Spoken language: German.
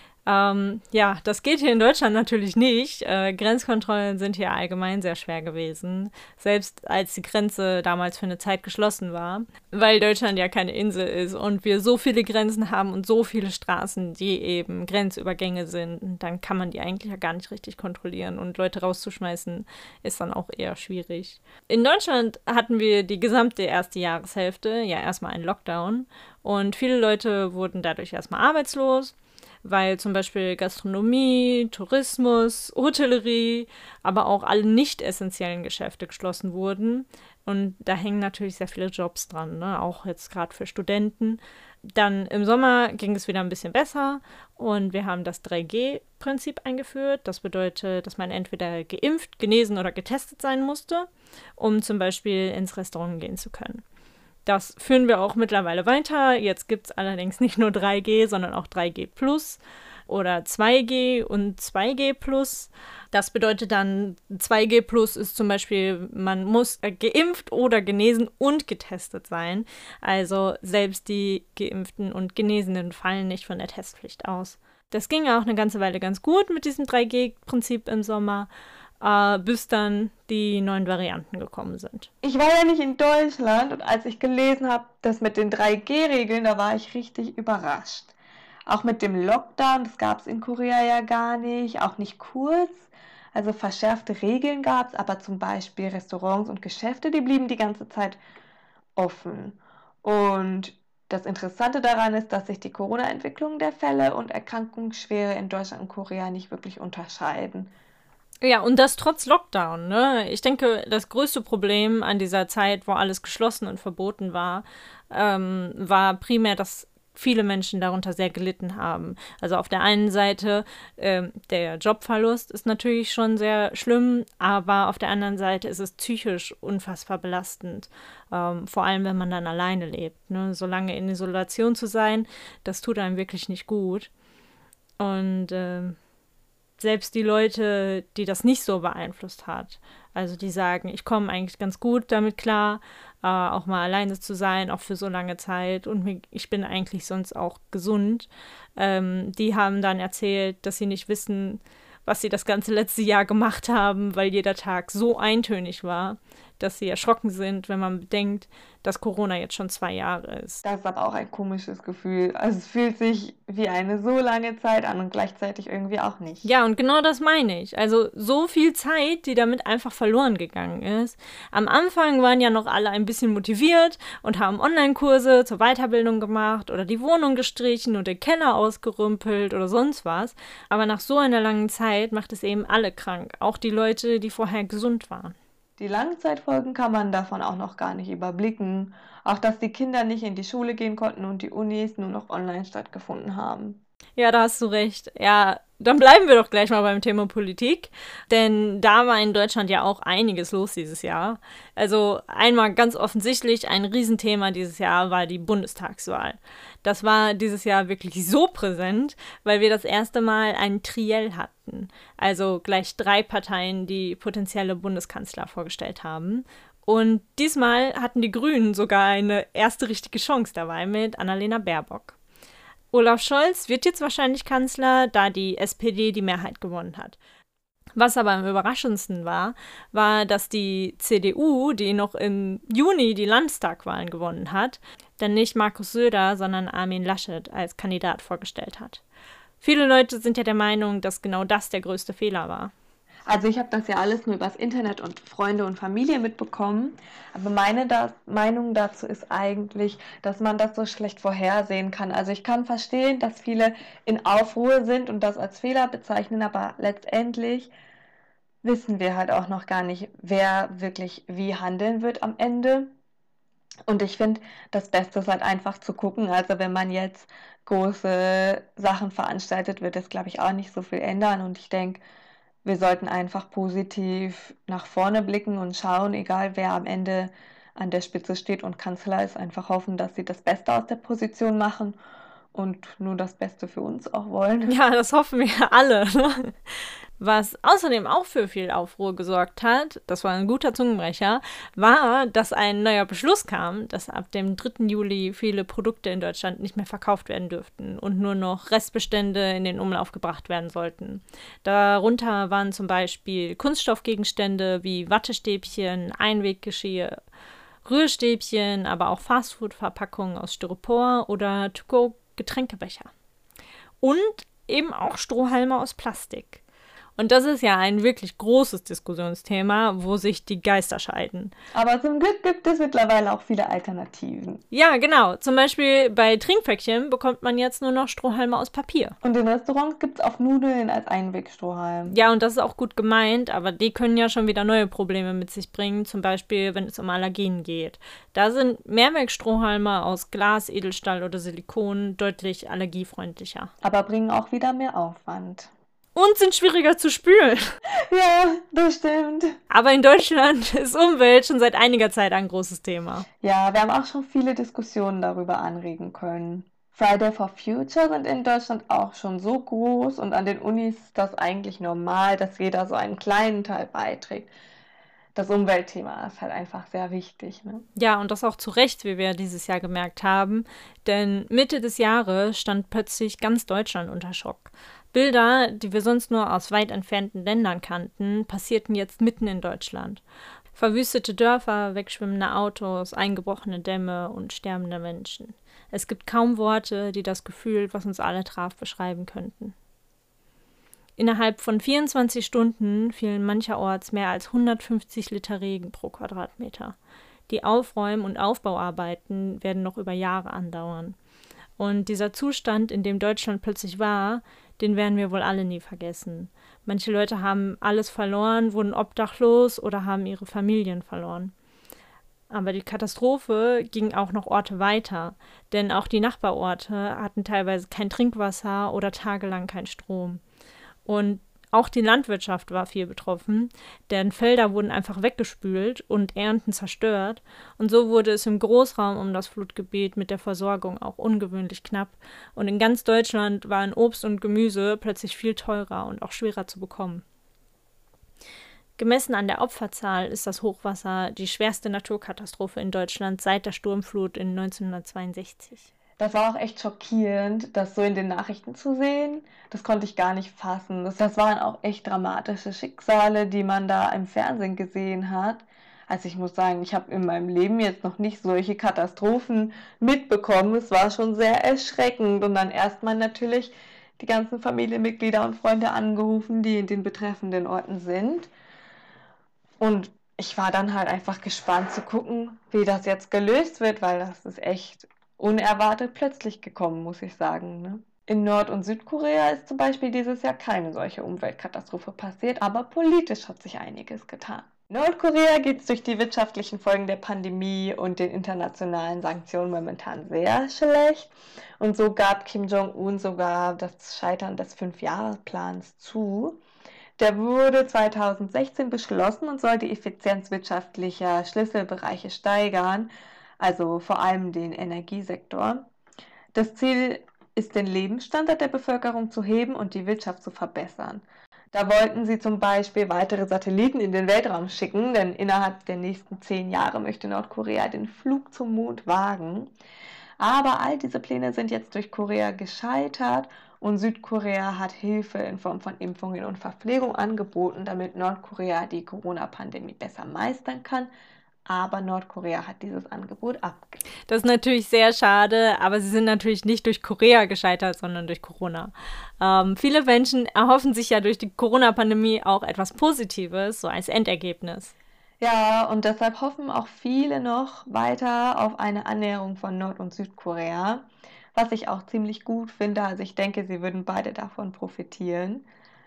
Ähm, ja, das geht hier in Deutschland natürlich nicht. Äh, Grenzkontrollen sind hier allgemein sehr schwer gewesen, selbst als die Grenze damals für eine Zeit geschlossen war, weil Deutschland ja keine Insel ist und wir so viele Grenzen haben und so viele Straßen, die eben Grenzübergänge sind, dann kann man die eigentlich ja gar nicht richtig kontrollieren und Leute rauszuschmeißen ist dann auch eher schwierig. In Deutschland hatten wir die gesamte erste Jahreshälfte ja erstmal einen Lockdown und viele Leute wurden dadurch erstmal arbeitslos weil zum Beispiel Gastronomie, Tourismus, Hotellerie, aber auch alle nicht essentiellen Geschäfte geschlossen wurden. Und da hängen natürlich sehr viele Jobs dran, ne? auch jetzt gerade für Studenten. Dann im Sommer ging es wieder ein bisschen besser und wir haben das 3G-Prinzip eingeführt. Das bedeutet, dass man entweder geimpft, genesen oder getestet sein musste, um zum Beispiel ins Restaurant gehen zu können. Das führen wir auch mittlerweile weiter. Jetzt gibt es allerdings nicht nur 3G, sondern auch 3G Plus oder 2G und 2G Plus. Das bedeutet dann, 2G Plus ist zum Beispiel, man muss geimpft oder genesen und getestet sein. Also selbst die Geimpften und Genesenen fallen nicht von der Testpflicht aus. Das ging auch eine ganze Weile ganz gut mit diesem 3G-Prinzip im Sommer äh, bis dann die neuen Varianten gekommen sind. Ich war ja nicht in Deutschland und als ich gelesen habe, das mit den 3G-Regeln, da war ich richtig überrascht. Auch mit dem Lockdown, das gab es in Korea ja gar nicht, auch nicht kurz. Also verschärfte Regeln gab es, aber zum Beispiel Restaurants und Geschäfte, die blieben die ganze Zeit offen. Und das Interessante daran ist, dass sich die Corona-Entwicklung der Fälle und Erkrankungsschwere in Deutschland und Korea nicht wirklich unterscheiden. Ja, und das trotz Lockdown. Ne? Ich denke, das größte Problem an dieser Zeit, wo alles geschlossen und verboten war, ähm, war primär, dass viele Menschen darunter sehr gelitten haben. Also auf der einen Seite ähm, der Jobverlust ist natürlich schon sehr schlimm, aber auf der anderen Seite ist es psychisch unfassbar belastend. Ähm, vor allem, wenn man dann alleine lebt. Ne? So lange in Isolation zu sein, das tut einem wirklich nicht gut. Und ähm, selbst die Leute, die das nicht so beeinflusst hat, also die sagen, ich komme eigentlich ganz gut damit klar, äh, auch mal alleine zu sein, auch für so lange Zeit. Und mir, ich bin eigentlich sonst auch gesund, ähm, die haben dann erzählt, dass sie nicht wissen, was sie das ganze letzte Jahr gemacht haben, weil jeder Tag so eintönig war, dass sie erschrocken sind, wenn man bedenkt, dass Corona jetzt schon zwei Jahre ist. Das ist aber auch ein komisches Gefühl. Also es fühlt sich wie eine so lange Zeit an und gleichzeitig irgendwie auch nicht. Ja, und genau das meine ich. Also so viel Zeit, die damit einfach verloren gegangen ist. Am Anfang waren ja noch alle ein bisschen motiviert und haben Online-Kurse zur Weiterbildung gemacht oder die Wohnung gestrichen und den Keller ausgerümpelt oder sonst was. Aber nach so einer langen Zeit macht es eben alle krank, auch die Leute, die vorher gesund waren. Die Langzeitfolgen kann man davon auch noch gar nicht überblicken. Auch dass die Kinder nicht in die Schule gehen konnten und die Unis nur noch online stattgefunden haben. Ja, da hast du recht. Ja, dann bleiben wir doch gleich mal beim Thema Politik, denn da war in Deutschland ja auch einiges los dieses Jahr. Also einmal ganz offensichtlich ein Riesenthema dieses Jahr war die Bundestagswahl. Das war dieses Jahr wirklich so präsent, weil wir das erste Mal ein Triell hatten. Also gleich drei Parteien, die potenzielle Bundeskanzler vorgestellt haben. Und diesmal hatten die Grünen sogar eine erste richtige Chance dabei mit Annalena Baerbock. Olaf Scholz wird jetzt wahrscheinlich Kanzler, da die SPD die Mehrheit gewonnen hat. Was aber am überraschendsten war, war, dass die CDU, die noch im Juni die Landtagwahlen gewonnen hat, dann nicht Markus Söder, sondern Armin Laschet als Kandidat vorgestellt hat. Viele Leute sind ja der Meinung, dass genau das der größte Fehler war. Also ich habe das ja alles nur übers Internet und Freunde und Familie mitbekommen. Aber meine da Meinung dazu ist eigentlich, dass man das so schlecht vorhersehen kann. Also ich kann verstehen, dass viele in Aufruhr sind und das als Fehler bezeichnen, aber letztendlich wissen wir halt auch noch gar nicht, wer wirklich wie handeln wird am Ende. Und ich finde, das Beste ist halt einfach zu gucken. Also wenn man jetzt große Sachen veranstaltet, wird es, glaube ich, auch nicht so viel ändern. Und ich denke, wir sollten einfach positiv nach vorne blicken und schauen, egal wer am Ende an der Spitze steht und Kanzler ist, einfach hoffen, dass sie das Beste aus der Position machen und nur das Beste für uns auch wollen. Ja, das hoffen wir alle. Ne? Was außerdem auch für viel Aufruhr gesorgt hat, das war ein guter Zungenbrecher, war, dass ein neuer Beschluss kam, dass ab dem 3. Juli viele Produkte in Deutschland nicht mehr verkauft werden dürften und nur noch Restbestände in den Umlauf gebracht werden sollten. Darunter waren zum Beispiel Kunststoffgegenstände wie Wattestäbchen, Einweggeschirr, Rührstäbchen, aber auch Fastfood-Verpackungen aus Styropor oder To-Go-Getränkebecher. Und eben auch Strohhalme aus Plastik. Und das ist ja ein wirklich großes Diskussionsthema, wo sich die Geister scheiden. Aber zum Glück gibt es mittlerweile auch viele Alternativen. Ja, genau. Zum Beispiel bei Trinkpäckchen bekommt man jetzt nur noch Strohhalme aus Papier. Und in Restaurants gibt es auch Nudeln als Einwegstrohhalm. Ja, und das ist auch gut gemeint, aber die können ja schon wieder neue Probleme mit sich bringen. Zum Beispiel, wenn es um Allergien geht. Da sind Mehrwegstrohhalme aus Glas, Edelstahl oder Silikon deutlich allergiefreundlicher. Aber bringen auch wieder mehr Aufwand und sind schwieriger zu spülen. Ja, das stimmt. Aber in Deutschland ist Umwelt schon seit einiger Zeit ein großes Thema. Ja, wir haben auch schon viele Diskussionen darüber anregen können. Friday for Future sind in Deutschland auch schon so groß und an den Unis ist das eigentlich normal, dass jeder so einen kleinen Teil beiträgt. Das Umweltthema ist halt einfach sehr wichtig. Ne? Ja, und das auch zu Recht, wie wir dieses Jahr gemerkt haben. Denn Mitte des Jahres stand plötzlich ganz Deutschland unter Schock. Bilder, die wir sonst nur aus weit entfernten Ländern kannten, passierten jetzt mitten in Deutschland. Verwüstete Dörfer, wegschwimmende Autos, eingebrochene Dämme und sterbende Menschen. Es gibt kaum Worte, die das Gefühl, was uns alle traf, beschreiben könnten. Innerhalb von 24 Stunden fielen mancherorts mehr als 150 Liter Regen pro Quadratmeter. Die Aufräum- und Aufbauarbeiten werden noch über Jahre andauern. Und dieser Zustand, in dem Deutschland plötzlich war, den werden wir wohl alle nie vergessen. Manche Leute haben alles verloren, wurden obdachlos oder haben ihre Familien verloren. Aber die Katastrophe ging auch noch Orte weiter, denn auch die Nachbarorte hatten teilweise kein Trinkwasser oder tagelang kein Strom. Und auch die Landwirtschaft war viel betroffen, denn Felder wurden einfach weggespült und Ernten zerstört, und so wurde es im Großraum um das Flutgebiet mit der Versorgung auch ungewöhnlich knapp, und in ganz Deutschland waren Obst und Gemüse plötzlich viel teurer und auch schwerer zu bekommen. Gemessen an der Opferzahl ist das Hochwasser die schwerste Naturkatastrophe in Deutschland seit der Sturmflut in 1962 das war auch echt schockierend, das so in den Nachrichten zu sehen. Das konnte ich gar nicht fassen. Das, das waren auch echt dramatische Schicksale, die man da im Fernsehen gesehen hat. Also ich muss sagen, ich habe in meinem Leben jetzt noch nicht solche Katastrophen mitbekommen. Es war schon sehr erschreckend und dann erstmal natürlich die ganzen Familienmitglieder und Freunde angerufen, die in den betreffenden Orten sind. Und ich war dann halt einfach gespannt zu gucken, wie das jetzt gelöst wird, weil das ist echt unerwartet plötzlich gekommen, muss ich sagen. Ne? In Nord- und Südkorea ist zum Beispiel dieses Jahr keine solche Umweltkatastrophe passiert, aber politisch hat sich einiges getan. Nordkorea geht es durch die wirtschaftlichen Folgen der Pandemie und den internationalen Sanktionen momentan sehr schlecht. Und so gab Kim Jong-un sogar das Scheitern des Fünfjahresplans zu. Der wurde 2016 beschlossen und soll die Effizienz wirtschaftlicher Schlüsselbereiche steigern, also vor allem den Energiesektor. Das Ziel ist, den Lebensstandard der Bevölkerung zu heben und die Wirtschaft zu verbessern. Da wollten sie zum Beispiel weitere Satelliten in den Weltraum schicken, denn innerhalb der nächsten zehn Jahre möchte Nordkorea den Flug zum Mond wagen. Aber all diese Pläne sind jetzt durch Korea gescheitert und Südkorea hat Hilfe in Form von Impfungen und Verpflegung angeboten, damit Nordkorea die Corona-Pandemie besser meistern kann aber Nordkorea hat dieses Angebot abgelehnt. Das ist natürlich sehr schade, aber sie sind natürlich nicht durch Korea gescheitert, sondern durch Corona. Ähm, viele Menschen erhoffen sich ja durch die Corona-Pandemie auch etwas Positives, so als Endergebnis. Ja, und deshalb hoffen auch viele noch weiter auf eine Annäherung von Nord- und Südkorea, was ich auch ziemlich gut finde. Also ich denke, sie würden beide davon profitieren,